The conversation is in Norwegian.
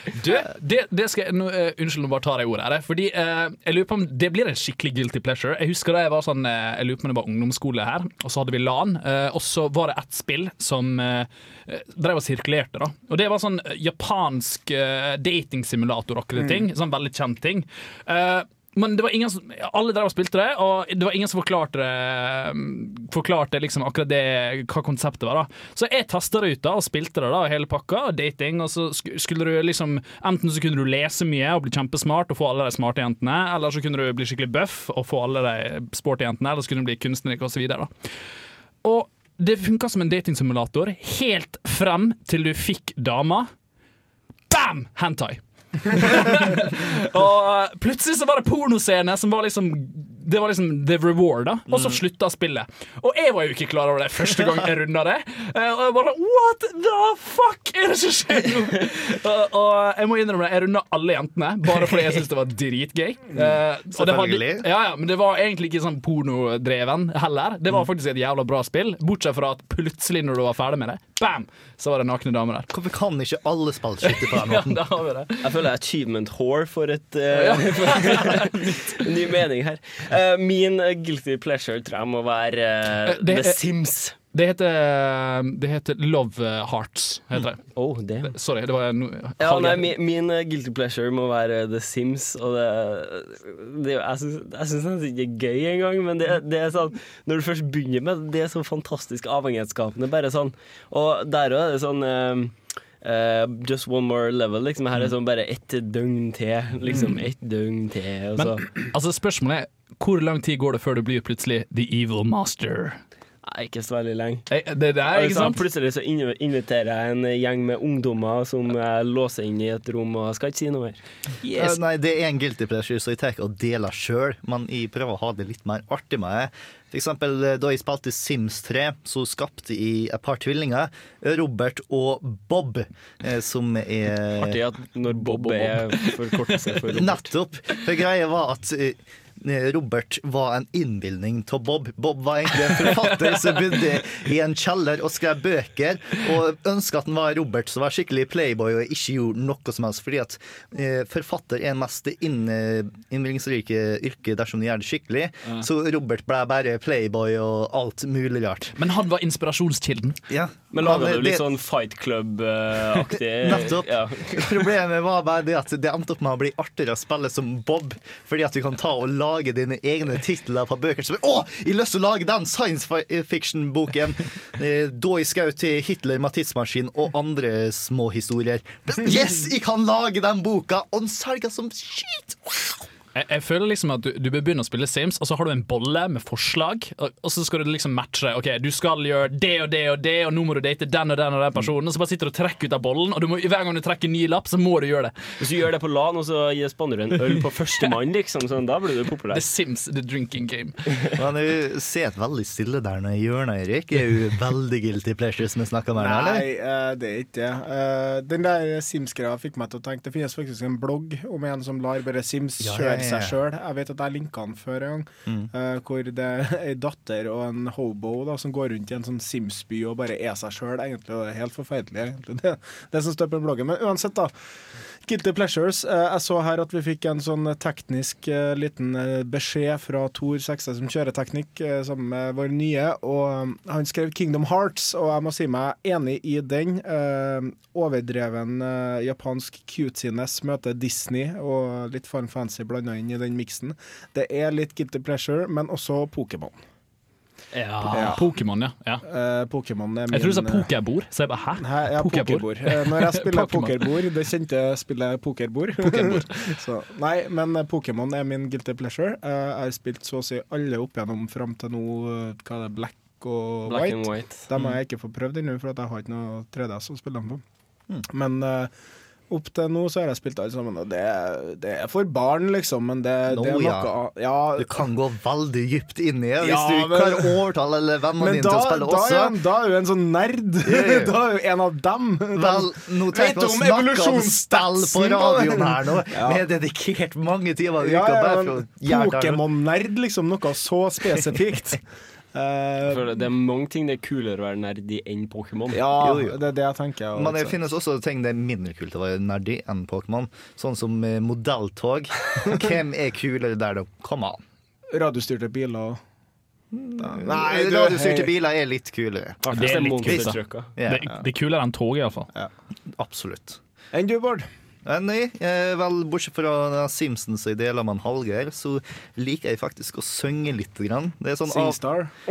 Du, det, det skal jeg, nå, uh, Unnskyld, nå bare tar jeg ordet her. Fordi uh, jeg lurer på om Det blir en skikkelig guilty pleasure. Jeg husker da jeg var sånn uh, Jeg lurer på om det var ungdomsskole her, og så hadde vi LAN. eh, og så var det ett spill som eh, drev og sirkulerte, da. Og det var sånn eh, japansk eh, datingsimulator-aktig ting. Sånn veldig kjent ting. Eh, men det var ingen som, alle drev og spilte det, og det var ingen som forklarte det, forklarte liksom akkurat det, hva konseptet var. da Så jeg tasta det ut da og spilte det, da hele pakka, dating. Og så skulle du liksom Enten så kunne du lese mye og bli kjempesmart og få alle de smarte jentene, eller så kunne du bli skikkelig buff og få alle de sporty jentene, eller så kunne du bli kunstner osv. Og det funka som en datingsimulator helt frem til du fikk dama. Bam! Hentai. og plutselig så var det pornoscene som var liksom Det var liksom the reward, da. Og så slutta spillet. Og jeg var jo ikke klar over det første gang jeg runda det. Eh, Og jeg bare What the fuck er det som skjer nå? og, og jeg må innrømme det, jeg runda alle jentene bare fordi jeg syntes det var dritgøy. Eh, det var, Selvfølgelig. ja, ja, men det var egentlig ikke sånn pornodreven heller. Det var faktisk et jævla bra spill, bortsett fra at plutselig når du var ferdig med det, bam, så var det nakne damer der. Hvorfor kan ikke alle spille skytter på den Ja, måten? da har vi det. Jeg føler jeg er achievement whore for et uh, ny mening her. Eh, min guilty pleasure tror jeg må være uh, Det The Sims. Det heter, det heter Love Hearts, heter det. Oh, damn. Sorry, det var no, Ja, nei, min, min guilty pleasure må være The Sims, og det, det Jeg syns det nesten ikke er gøy engang, men det, det er sånn Når du først begynner med det, det er så fantastisk avhengighetsskapende. Bare sånn Og der òg er det sånn eh, eh, just one more level. Liksom. Her er sånn bare ett døgn til. Liksom ett døgn til. Og så. Men altså, spørsmålet er hvor lang tid går det før du blir plutselig The Evil Master? Nei, ikke så veldig lenge. Hey, Det, det er ikke Altså, sant? Plutselig så inviterer jeg en gjeng med ungdommer som jeg låser inn i et rom, og jeg skal ikke si noe mer. Eh, Nei, det er en guilty pleasure, så jeg tar ikke og deler sjøl, men jeg prøver å ha det litt mer artig med det. For eksempel eh, da jeg spilte Sims 3, så skapte jeg et par tvillinger. Robert og Bob, eh, som er Artig at når Bob er forkortelse for Robert. Nettopp. For greia var at eh, eh, Robert var en innbilning av Bob. Bob var egentlig en forfatter som bodde i en kjeller og skrev bøker, og ønska at han var Robert som var skikkelig playboy og ikke gjorde noe som helst. Fordi at eh, forfatter er mest inn, eh, innbringelsesrike yrke dersom du gjør det skikkelig. Ja. Så Robert ble bare playboy og alt mulig rart. Men han var inspirasjonskilden. Ja. Men laga Han- du litt sånn Fight Club-aktig? Nettopp. Problemet var bare det at det endte opp med å bli artigere å spille som Bob, fordi at du kan ta og lage dine egne titler på bøker. Som, å, jeg har lyst til å lage den science fiction-boken! Eh, Da jeg skjøt til Hitler med tidsmaskin og andre små historier. Yes, jeg kan lage den boka! Og den selger som skit! Jeg, jeg føler liksom at du, du bør begynne å spille Sims, og så har du en bolle med forslag, og, og så skal du liksom matche. Ok, Du skal gjøre det og det og det, og nå må du date den og den og den personen. Og så bare sitter du og trekker ut av bollen, og du må, hver gang du trekker en ny lapp, så må du gjøre det. Hvis du gjør det på LAN, og så spanner du en øl på førstemann, liksom, sånn, da blir du populær. The Sims, the drinking game. Men du sitter veldig stille der nede i hjørnet, Erik. Er jo veldig guilty pleasures vi snakker om her, nå, Nei, eller? eh, det er ikke det. Eh, den der Sims-greia fikk meg til å tenke Det finnes faktisk en blogg om en som lar bare Sims Ja, ja, kjøre ja, ja. seg sjøl. Jeg vet at jeg linka den før en gang. Mm. uh, hvor det er ei datter og en hobo da, som går rundt i en sånn Sims-by og bare er seg sjøl. Egentlig og det er helt forferdelig, egentlig, det, det som står på bloggen. Men uansett, da. Guilty Pleasures. Eh, Jeg så her at vi fikk en sånn teknisk eh, liten eh, beskjed fra Tor Sekstad som kjører teknikk eh, sammen med vår nye, og han skrev Kingdom Hearts, og jeg må si meg enig i den. Overdreven japansk cutesiness møter Disney og litt Fun Fancy blanda inn i den miksen. Det er litt Guilty Pleasure, men også Pokémon. Ja, Pokémon, ja. ja. Uh, Pokémon er min Jeg tror du sa eh, pokerbord, så jeg bare hæ? Hæ, ja, pokerbord. Eh, Når jeg spiller pokerbord, det kjente spillet pokerbord. så, nei, men Pokémon er min guilty pleasure. Jeg har spilt så å si alle opp igjennom fram til nå, hva er det, Black og Black White. White. Dem har Mm. jeg ikke fått prøvd ennå, for at jeg har ikke noe 3DS å spille dem på. Mm. Men eh, opp til nå så har jeg spilt alle sammen, og det, det er for barn, liksom. Men det, no, det er noe ja, Du kan gå veldig dypt inn i det hvis Ja, du men- klarer å overtale eller vennene dine til å spille da, også. da er jo en sånn nerd. Yeah. ja. da er jo en av dem. Vel, nå du å snakke om stell på radioen her nå. Vi har dedikert mange timer i Ja, uka ja, bare for å. Pokémon-nerd, liksom. Noe så spesifikt. Eh, For det er mange ting det er kulere å være nerd i enn Pokémon. ja, Jo, jo. det er det jeg tenker. Men det finnes også ting det er mindre kult å være nerdy enn Pokémon. Sånn som eh, modelltog. Hvem er kulere der, da? Kom an. Radiostyrte biler og Nei, Radiostyrte biler er litt kulere. Det er litt. Ja, Det, det er kulere enn toget, iallfall. absolutt. Enn du, Bård? Eh, Nei, eh, vel, bortsett fra Simpsons og deler man Hallgeir, så liker jeg faktisk å synge litt. Grann. Det er sånn av- Singstar?